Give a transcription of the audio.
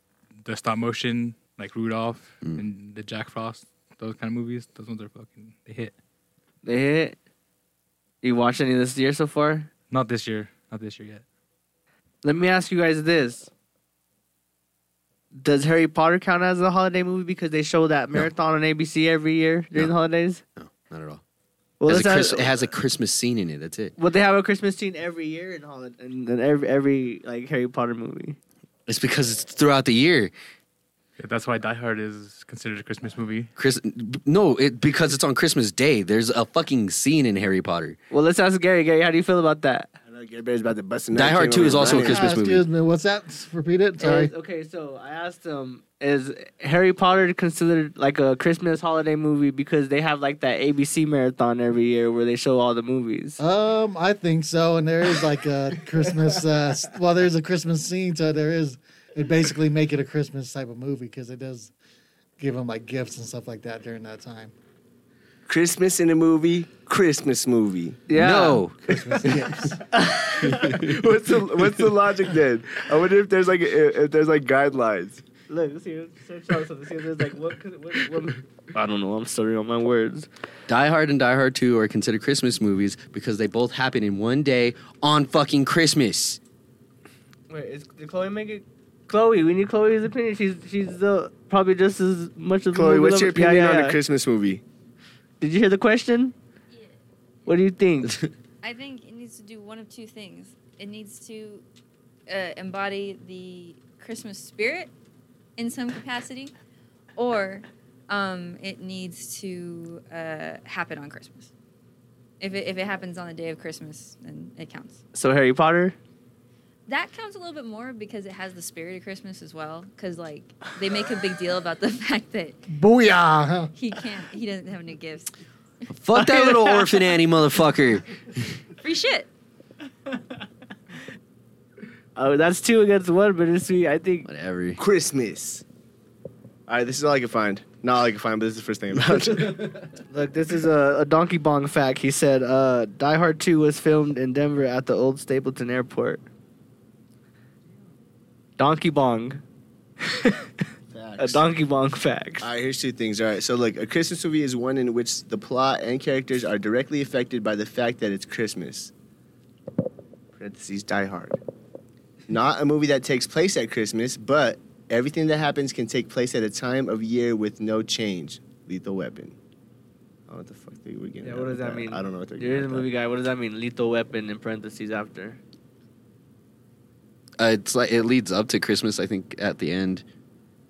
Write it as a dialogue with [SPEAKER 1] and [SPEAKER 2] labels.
[SPEAKER 1] the stop motion like Rudolph
[SPEAKER 2] Mm.
[SPEAKER 1] and the Jack Frost. Those kind of movies. Those ones are fucking they hit.
[SPEAKER 3] They hit. You watched any this year so far?
[SPEAKER 1] Not this year. Not this year yet.
[SPEAKER 3] Let me ask you guys this. Does Harry Potter count as a holiday movie because they show that marathon on ABC every year during the
[SPEAKER 2] No.
[SPEAKER 3] holidays?
[SPEAKER 2] No, not at all.
[SPEAKER 3] Well,
[SPEAKER 2] Has a
[SPEAKER 3] that's
[SPEAKER 2] Chris- it has a Christmas scene in it. That's it.
[SPEAKER 3] well, they have a Christmas scene every year in holiday in, in every every like Harry Potter movie.
[SPEAKER 2] It's because it's throughout the year.
[SPEAKER 1] Yeah, that's why Die Hard is considered a Christmas movie.
[SPEAKER 2] Chris, no, it because it's on Christmas Day. There's a fucking scene in Harry Potter.
[SPEAKER 3] Well, let's ask Gary. Gary, how do you feel about that?
[SPEAKER 4] I know everybody's about to bust
[SPEAKER 2] Die Hard 2 is also a Christmas-
[SPEAKER 5] Ah, excuse
[SPEAKER 2] movie.
[SPEAKER 5] me. What's that? Repeat it. Sorry.
[SPEAKER 3] Is- okay, so I asked him, is Harry Potter considered like a Christmas holiday movie because they have like that ABC marathon every year where they show all the
[SPEAKER 2] Uh,
[SPEAKER 3] movies?
[SPEAKER 5] Um, I think so. And there is like a Christmas. Uh, s- well, there's a Christmas scene, so there is. It basically make it a Christmas type of movie because it does give them like gifts and stuff like that during that time.
[SPEAKER 4] Christmas in a movie, Christmas movie.
[SPEAKER 3] yeah.
[SPEAKER 2] No,
[SPEAKER 5] Christmas gifts.
[SPEAKER 4] what's the what's the logic then? I wonder if there's like if there's like guidelines.
[SPEAKER 3] Look, let's see, search out something. See if there's like what, could- what, what. I don't know. I'm stuttering on my words.
[SPEAKER 2] Die Hard and Die Hard 2 are considered Christmas movies because they both happen in one day on fucking Christmas.
[SPEAKER 3] Wait, is did Chloe make it? Chloe, we need Chloe's opinion. She's she's the probably just as much of.
[SPEAKER 4] Chloe,
[SPEAKER 3] the
[SPEAKER 4] what's your opinion on
[SPEAKER 3] the
[SPEAKER 4] a Christmas movie?
[SPEAKER 3] Did you hear the question?
[SPEAKER 6] Yeah.
[SPEAKER 3] What do you think?
[SPEAKER 6] I think it needs to do one of two things. It needs to uh, embody the Christmas spirit in some capacity, or um, it needs to uh, happen on Christmas. If it, if it happens on the day of Christmas, then it counts.
[SPEAKER 3] so Harry Potter.
[SPEAKER 6] that counts a little bit more because it has the spirit of Christmas as well. Because like they make a big deal about the fact that
[SPEAKER 5] Booyah! Huh?
[SPEAKER 6] he can't, he doesn't have any gifts.
[SPEAKER 2] Fuck that little orphan Annie motherfucker.
[SPEAKER 6] Free shit.
[SPEAKER 3] Oh, that's two against one, bittersweet. I think
[SPEAKER 2] Whatever.
[SPEAKER 4] Christmas. All right, this is all I can find. Not all I can find, but this is the first thing about.
[SPEAKER 3] Look, this is a, a Donkey Bong fact. He said, uh, Die Hard 2 was filmed in Denver at the old Stapleton Airport. Donkey Bong. a
[SPEAKER 4] Facts.
[SPEAKER 3] Donkey Bong fact.
[SPEAKER 4] All right, here's two things. All right, so look, a Christmas movie is one in which the plot and characters are directly affected by the fact that it's Christmas. Parentheses, Die Hard. Not a movie that takes place at Christmas, but everything that happens can take place at a time of year with no change. Lethal Weapon. I don't know what the fuck they were getting.
[SPEAKER 3] Yeah,
[SPEAKER 4] at
[SPEAKER 3] what does
[SPEAKER 4] with
[SPEAKER 3] that mean?
[SPEAKER 4] I don't know what they're
[SPEAKER 3] You're
[SPEAKER 4] getting.
[SPEAKER 3] the
[SPEAKER 4] at
[SPEAKER 3] movie guy. What does that mean? Lethal weapon in parentheses after.
[SPEAKER 2] Uh, it's like it leads up to Christmas, I think, at the end.